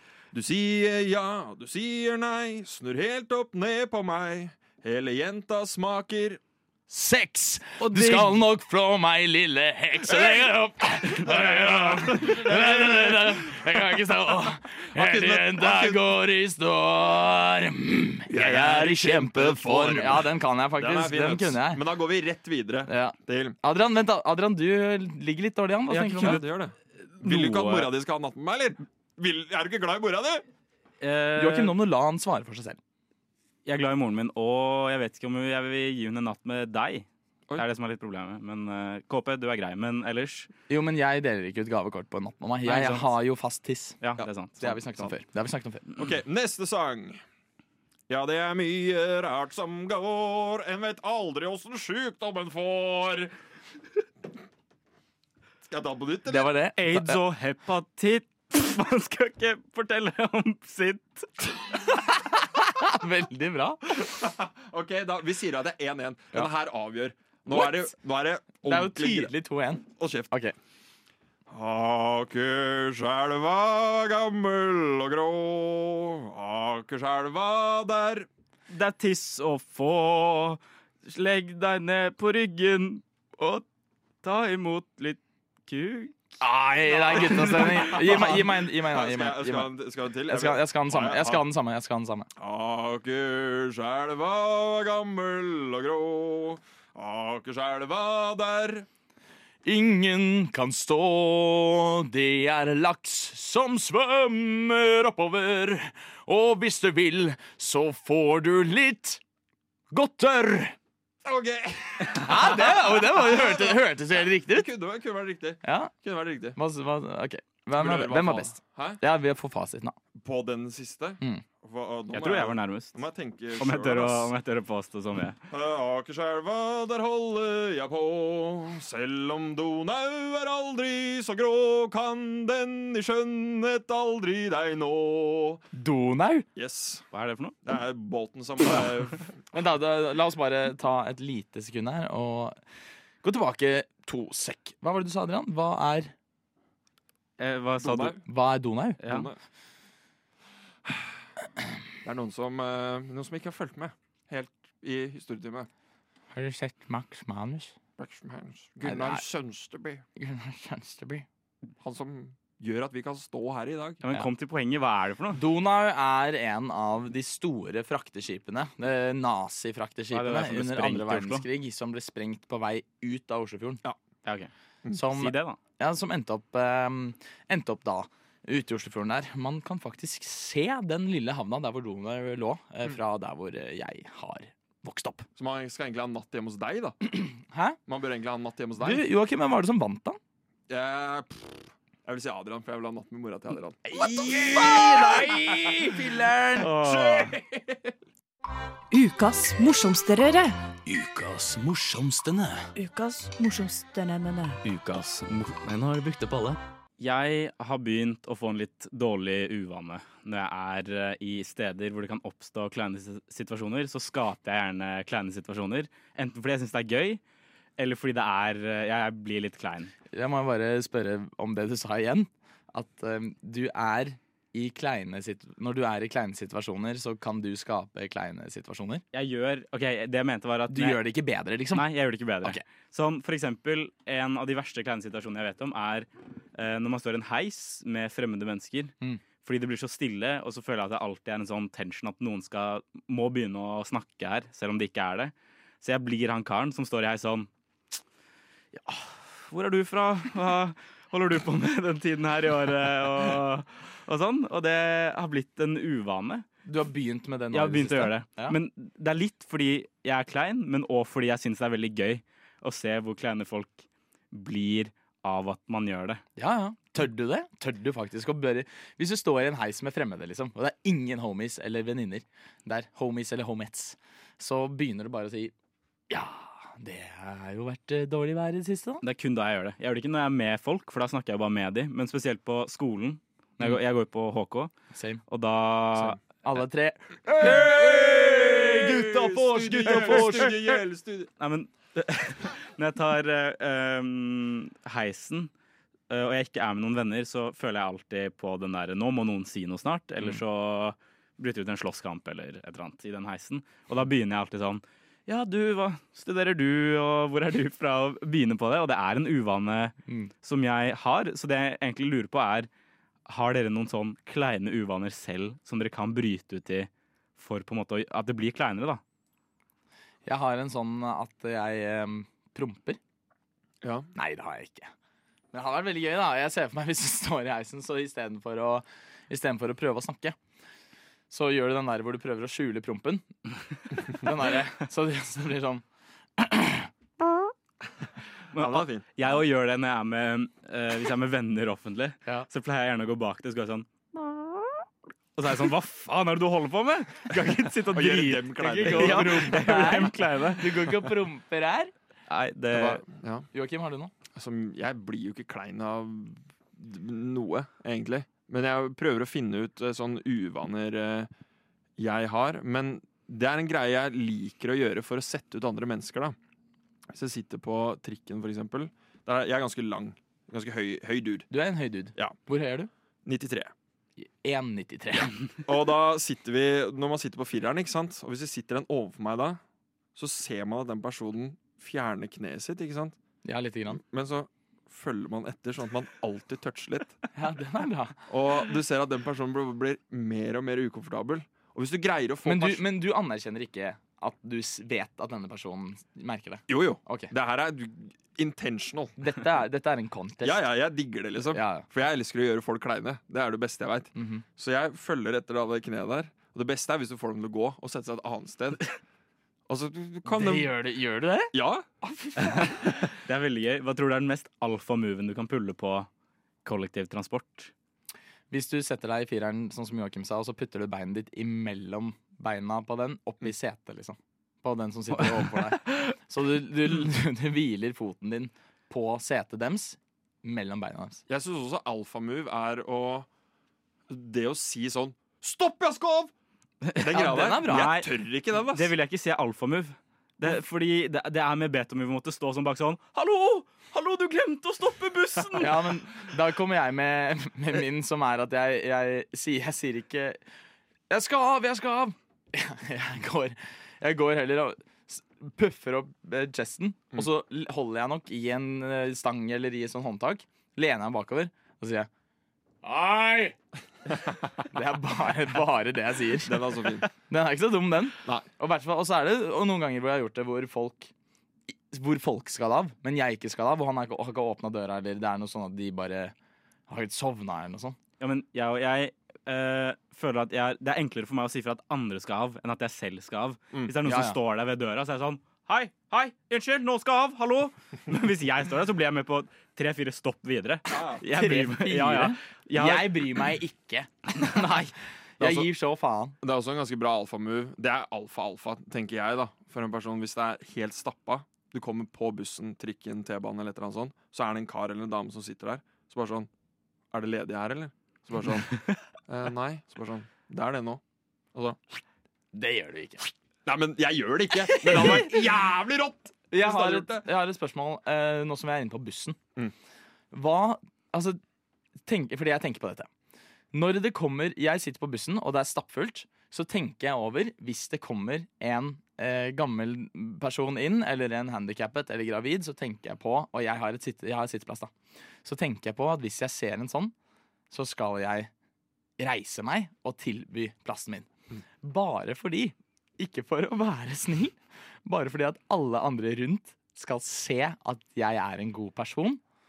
Du sier ja, du sier nei, snur helt opp ned på meg. Hele jenta smaker Sex! Du skal nok flå meg, lille heks. Lenger opp! Jeg kan ikke stå Hele jenta går i står. Jeg er i kjempeform. Ja, den kan jeg Den er faktisk. fin, Den vet du. kunne jeg. Men da går vi rett videre Ja. til Adrian, vent da. Adrian, du ligger litt dårlig an. Hva tenker du om det? det gjør det. Vil du ikke at Noe- mora di skal ha natt med meg, eller? Vil, er du ikke glad i mora di? Eh, Joakim, nå må du la han svare for seg selv. jeg er glad i moren min, og jeg vet ikke om jeg vil gi henne en natt med deg. Det er det som er litt problemet. Men eh, KP, du er grei. Men ellers Jo, men jeg deler ikke ut gavekort på en natt med meg. Nei, ikke Jeg sant. har jo fast tiss. Ja, det er sant. Det har vi snakket om før. Det har vi snakket om før. OK, neste sang. Ja, det er mye rart som går. En vet aldri åssen sjukdom en får. Skal jeg ta på nytt, eller? Det var det. Aids og hepatitt. Man skal ikke fortelle om sitt. Veldig bra. OK, da, vi sier at det er 1-1. Denne her avgjør. Nå What? er det, nå er det Det er jo ordentlig gre- tydelig 2-1. Hold kjeft. Ok. Akerselva gammel og grå. Akerselva der. Det er tiss å få. Legg deg ned på ryggen og ta imot litt kuk. Nei, det er guttastemning. Gi meg gi meg en. Gi meg en, Skal gi meg en, jeg- gi meg skal en. han- Skal han til? Jeg skal, jeg skal ha den samme. Jeg skal ha den samme. Jeg skal ha den samme. Akerselva gammel og grå. Akerselva der. Ingen kan stå, det er laks som svømmer oppover. Og hvis du vil, så får du litt godtør. OK! Ja, det, var- det var, hørte, hørtes helt riktig Det ut. kunne, vært- kunne vært riktig. Ja, Kunne vært riktig. hva, hva, ok. Hvem, er, hvem var best? Hæ? Ja, Vi får fasiten, da. På den siste? Mm. Hva- nå må Jeg tror jeg var nærmest. Nå må jeg tenke Om jeg selv, tør å, ass. Eh, om jeg tør å påstå som jeg. Akerselva, der holder jeg på. Selv om Donau er aldri så grå, kan den i skjønnhet aldri deg nå. Donau? Yes. Hva er det for noe? Det er båten som er Men da, da, la oss bare ta et lite sekund her og gå tilbake to sekk. Hva var det du sa, Adrian? Hva er, Eh, hva sa du? Donau. hva er Donau? Ja. Det er noen som, eh, noen som ikke har fulgt med helt i historietimen. Har du sett Max Manus? Blacksmans. Nei, det Gunnar er- Sønsteby. Gunnar Sønsteby. Han som gjør at vi kan stå her i dag. Ja, men kom til poenget. Hva er det for noe? Donau er en av de store frakteskipene, eh, Ja, det var nazifrakteskipene, det som ble under sprengt andre i Oslo. verdenskrig som ble sprengt på vei ut av Oslofjorden. Mm. Ja, ok. Som, Si det, da. ja, som endte, opp, eh, endte opp da ute i Oslofjorden der. Man kan faktisk se den lille havna der hvor Donau lå, eh, Mm. fra der hvor eh, jeg har vokst opp. Så man skal egentlig ha en natt hjemme hos deg, da. Hæ? Man bør egentlig ha en natt hjemme hos Du, deg. Joakim, hvem var det som vant, da? Jeg, pff, jeg vil si Adrian, for jeg vil ha natt med mora til Adrian. Nei! Filler'n! Ukas morsomste røre. Ukas morsomstene. Ukas morsomste nø-nø-nø. Ukas mor... Nei, nå har jeg brukt opp alle. Jeg har begynt å få en litt dårlig uvane. Når jeg er eh, i steder hvor det kan oppstå kleine si- situasjoner, så skaper jeg gjerne kleine situasjoner. Enten fordi jeg syns det er gøy, eller fordi det er eh, Jeg, jeg blir litt klein. Jeg må bare spørre om det du sa igjen. At um, du er i kleine sit Når du er i kleine situasjoner, så kan du skape kleine situasjoner. Jeg gjør OK, det jeg mente var at Du gjør det ikke bedre, liksom. Nei, jeg gjør det ikke bedre. Ok. Som for eksempel, en av de verste kleine situasjonene jeg vet om, er eh, når man står i en heis med fremmede mennesker. Mm. Fordi det blir så stille, og så føler jeg at det alltid er en sånn tension at noen skal, må begynne å snakke her, selv om det ikke er det. Så jeg blir han karen som står i heis sånn Ja, hvor er du fra? Hva holder du på med den tiden her i året? Og, og sånn. Og det har blitt en uvane. Du har begynt med den. Jeg har begynt å gjøre det. Ja. Men det er litt fordi jeg er klein, men òg fordi jeg syns det er veldig gøy å se hvor kleine folk blir av at man gjør det. Ja, ja. Tør du det? Tør du faktisk å bare Hvis du står i en heis med fremmede, liksom, og det er ingen homies eller venninner der, homies eller homettes, så begynner du bare å si Ja, det har jo vært eh, dårlig vær i det siste, da. Det er kun da jeg gjør det. Jeg gjør det ikke når jeg er med folk, for da snakker jeg bare med de, men spesielt på skolen. Når Jeg går, jeg går på HK, Same. og da Alle tre. Gutta vors, gutta vors! Studiegjeld, studie... Nei, men Når jeg tar eh, em, heisen eh, og jeg ikke er med noen venner, så føler jeg alltid på den derre Nå må noen si noe snart, eller så bryter det ut en slåsskamp eller et eller annet i den heisen. Og da begynner jeg alltid sånn Ja, du, hva studerer du, og hvor er du fra? Og begynner på det. Og det er en uvane Mm. som jeg har, så det jeg egentlig lurer på, er Har dere noen sånn kleine uvaner selv som dere kan bryte ut i for på en måte å- at det blir kleinere, da? Jeg har en sånn at jeg em, promper. Ja. Nei, det har jeg ikke. Men det hadde vært veldig gøy, da. Jeg ser for meg hvis du står i heisen, så istedenfor å, istedenfor å prøve å snakke, så gjør du den der hvor du prøver å skjule prompen. Den derre. Så det så det blir sånn Men, jeg òg gjør det når jeg er med, eh, hvis jeg er med venner offentlig. Så pleier jeg gjerne å gå bak det og så går jeg sånn Og så er jeg sånn Hva faen er det du holder på med?! Du kan ikke sitte og Og gjøre drite dem kleine. ikke gå og Ja. prompe Nei. dem kleine. Du går ikke og promper her? Nei, det, Joakim, har du noe? Altså, jeg blir jo ikke klein av noe, egentlig. Men jeg prøver å finne ut eh, sånne uvaner eh, jeg har. Men det er en greie jeg liker å gjøre for å sette ut andre mennesker, da. Hvis jeg sitter på trikken, for eksempel. Der er, jeg er ganske lang. Ganske høy, høy dude. Du er en høy dude. Ja. Hvor høy er du? 93. 1,93. Og da sitter vi, når man sitter på fireren, ikke sant? og hvis det sitter en overfor meg da, så ser man at den personen fjerner kneet sitt, ikke sant? Ja, lite grann. Men så følger man etter, sånn at man alltid toucher litt. Ja, den er bra. Og du ser at den personen blir- blir mer og mer ukomfortabel. Og hvis du greier å få Men du, pers- men du anerkjenner ikke at du s- vet at denne personen merker det? Jo, jo. Ok. Det her er du- intentional. Dette er, dette er en contest. Ja, ja, jeg digger det, liksom. Ja, ja. For jeg elsker å gjøre folk kleine. Det er det beste jeg veit. Mhm. Så jeg følger etter da det kneet der. Og det beste er hvis du får dem til å gå og sette seg et annet sted. Og så kan Det de gjør, det, gjør du det? Ja! det er veldig gøy. Hva tror du er den mest alfa-moven du kan pulle på kollektivtransport? Hvis du setter deg i fireren, sånn som Joakim sa, og så putter du beinet ditt imellom beina på den, opp i setet, liksom. På den som sitter overfor deg. Så du, du, du hviler foten din på setet dems, mellom beina deres. Jeg syns også alfamove er å Det å si sånn Stopp, jeg skal av! Den Ja, greia den er der. bra. Jeg tør ikke den, ass. Det vil jeg ikke si er alfamove. Det, fordi det, det er med betamove å måtte stå sånn bak sånn Hallo! Hallo, du glemte å stoppe bussen! Ja, men da kommer jeg med, med min, som er at jeg, jeg, sier, jeg sier ikke Jeg skal av, jeg skal av! Jeg går, jeg går heller og s- puffer opp eh, chesten, Mm. og så l- holder jeg nok i en eh, stang eller i et sånt håndtak. Lener jeg bakover, og så sier jeg Hei! Det er bare, bare det jeg sier. Den er så fin. Den er ikke så dum, den. Nei. Og, hvert fall- og så er det og noen ganger hvor jeg har gjort det hvor folk Hvor folk skal av, men jeg ikke skal av. Og han er ikke- har ikke åpna døra, eller det er noe sånn at de bare har sovna eller noe sånt. Ja, men jeg, og jeg eh, føler at jeg, det er enklere for meg å si fra at andre skal av, enn at jeg selv skal av. Hvis det er noen Ja, ja. som står der ved døra, så er det sånn Hei, hei, unnskyld, nå skal jeg av, hallo! Men hvis jeg står der, så blir jeg med på tre-fire stopp videre. Jeg bryr meg, ja, ja. Jeg, har- Jeg bryr meg ikke. Nei. er Jeg altså- gir så faen. Det er også en ganske bra alfamove. Det er alfa-alfa, tenker jeg, da. For en person, hvis det er helt stappa, du kommer på bussen, trikken, T-banen eller et eller annet sånt, så er det en kar eller en dame som sitter der, så bare sånn Er det ledig her, eller? Så bare sånn eh, Nei. Så bare sånn Det er det nå. Og så Det gjør du ikke. Nei, men jeg gjør det ikke! Men det hadde vært jævlig rått! Jeg Hvis du har hadde et, gjort det. jeg har et spørsmål eh, nå som vi er inne på bussen. Mm. Hva Altså, tenk, fordi jeg tenker på dette. Når det kommer Jeg sitter på bussen, og det er stappfullt. Så tenker jeg over hvis det kommer en eh, gammel person inn, eller en handikappet eller gravid, så tenker jeg på Og jeg har, et sitte, jeg har sitteplass, da. Så tenker jeg på at hvis jeg ser en sånn, så skal jeg reise meg og tilby plassen min. Mm. Bare fordi. Ikke for å være snill, bare fordi at alle andre rundt skal se at jeg er en god person.